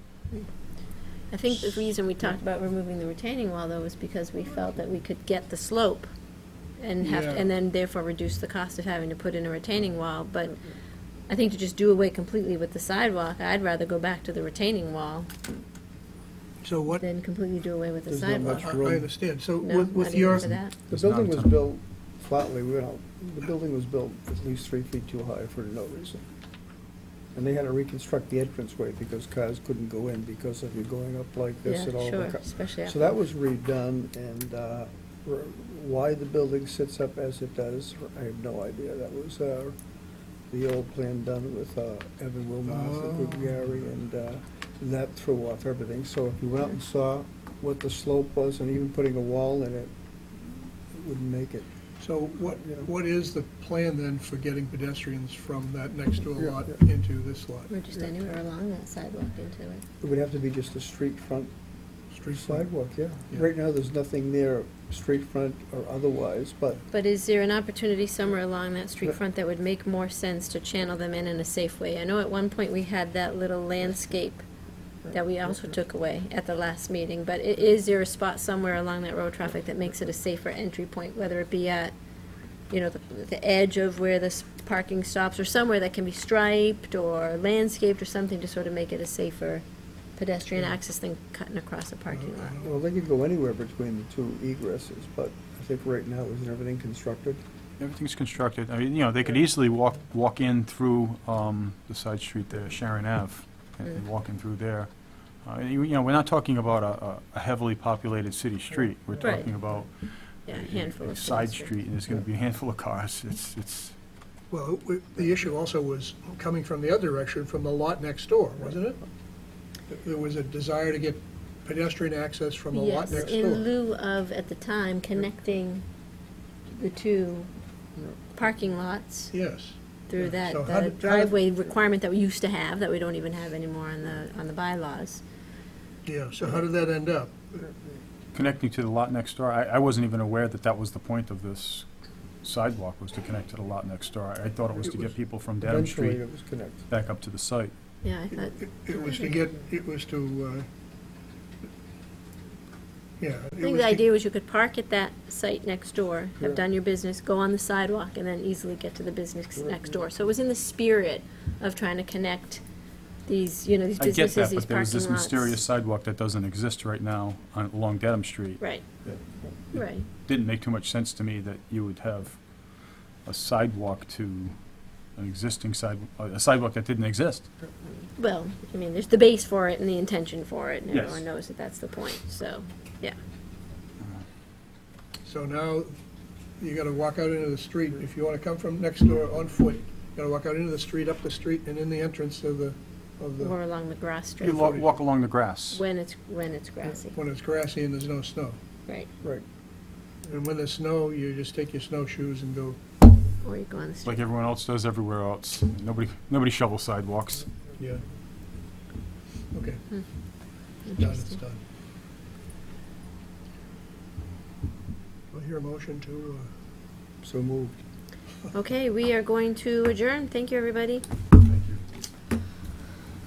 I think the reason we talked about removing the retaining wall, though, was because we felt that we could get the slope and have, Yeah. and then therefore reduce the cost of having to put in a retaining wall, but I think to just do away completely with the sidewalk, I'd rather go back to the retaining wall So what, I than completely do away with the There's not much- sidewalk. I room. understand, so No, with not with even your, for that. The It's not building a was tunnel. built flatly, we don't, the building was built at least three feet too high for no reason. And they had to reconstruct the entranceway because cars couldn't go in because of you going up like this and Yeah, all sure, the cars. especially. So that was redone, and uh, r- why the building sits up as it does, I have no idea. That was uh, the old plan done with uh, Evan Wilmoth and Gugliari, and uh, that threw off everything. So if you went out and saw what the slope was, and even putting a wall in it, it wouldn't make it. so what, Yeah. what is the plan then for getting pedestrians from that next door Yeah, lot yeah. into this lot? Or just anywhere along that sidewalk into it. It would have to be just a street front Street sidewalk, yeah. Yeah. Right now, there's nothing there, street front or otherwise, but But is there an opportunity somewhere along that street front that would make more sense to channel them in in a safe way? I know at one point we had that little landscape that we also took away at the last meeting, but i- is there a spot somewhere along that road traffic that makes it a safer entry point, whether it be at, you know, the, the edge of where this parking stops, or somewhere that can be striped or landscaped or something to sort of make it a safer pedestrian Mm-hmm. access than cutting across a parking lot? Well, they could go anywhere between the two egresses, but I think right now, isn't everything constructed? Everything's constructed, I mean, you know, they could easily walk, walk in through um, the side street there, Sharon Ave, and- and walk in through there. Uh, You you know, we're not talking about a- a- a heavily populated city street, we're Right. talking about Yeah, a- a handful a of. side pedestrians. street, and there's going to be a handful of cars, it's, it's, Well, it- it- the issue also was coming from the other direction, from the lot next door, wasn't it? There was a desire to get pedestrian access from the Yes, lot next in door. lieu of, at the time, connecting the two parking lots Yes. through Yeah, that so how the did- how did- driveway requirement that we used to have, that we don't even have anymore on the, on the bylaws. Yeah, so how did that end up? Uh, connecting to the lot next door, I, I wasn't even aware that that was the point of this sidewalk, was to connect to the lot next door. I I thought it was to It was- get people from Dedham Eventually, Street it was connected. back up to the site. Yeah, I It- thought, It it was to get, it was to, uh, yeah. I think the idea was you could park at that site next door, have Correct. done your business, go on the sidewalk, and then easily get to the business Correct. next door. So it was in the spirit of trying to connect these, you know, these I get businesses, that, these but there was parking this mysterious lots. sidewalk that doesn't exist right now on, along Dedham Street. Right, It right. Didn't make too much sense to me that you would have a sidewalk to an existing side, a sidewalk that didn't exist. Well, I mean, there's the base for it and the intention for it, and Yes. everyone knows that that's the point, so, yeah. So now, you gotta walk out into the street, if you wanna come from next door on foot, you gotta walk out into the street, up the street, and in the entrance of the, of the, Or along the grass strip, You lo- walk along the grass. when it's, when it's grassy, when it's grassy and there's no snow. right, Right. And when there's snow, you just take your snowshoes and go, or you go on the street. like everyone else does everywhere else. Nobody, nobody shovels sidewalks. yeah. Okay, done, it's Interesting. done. Do I hear a motion to, uh, So moved. Okay, we are going to adjourn, thank you, everybody. uh, thank you.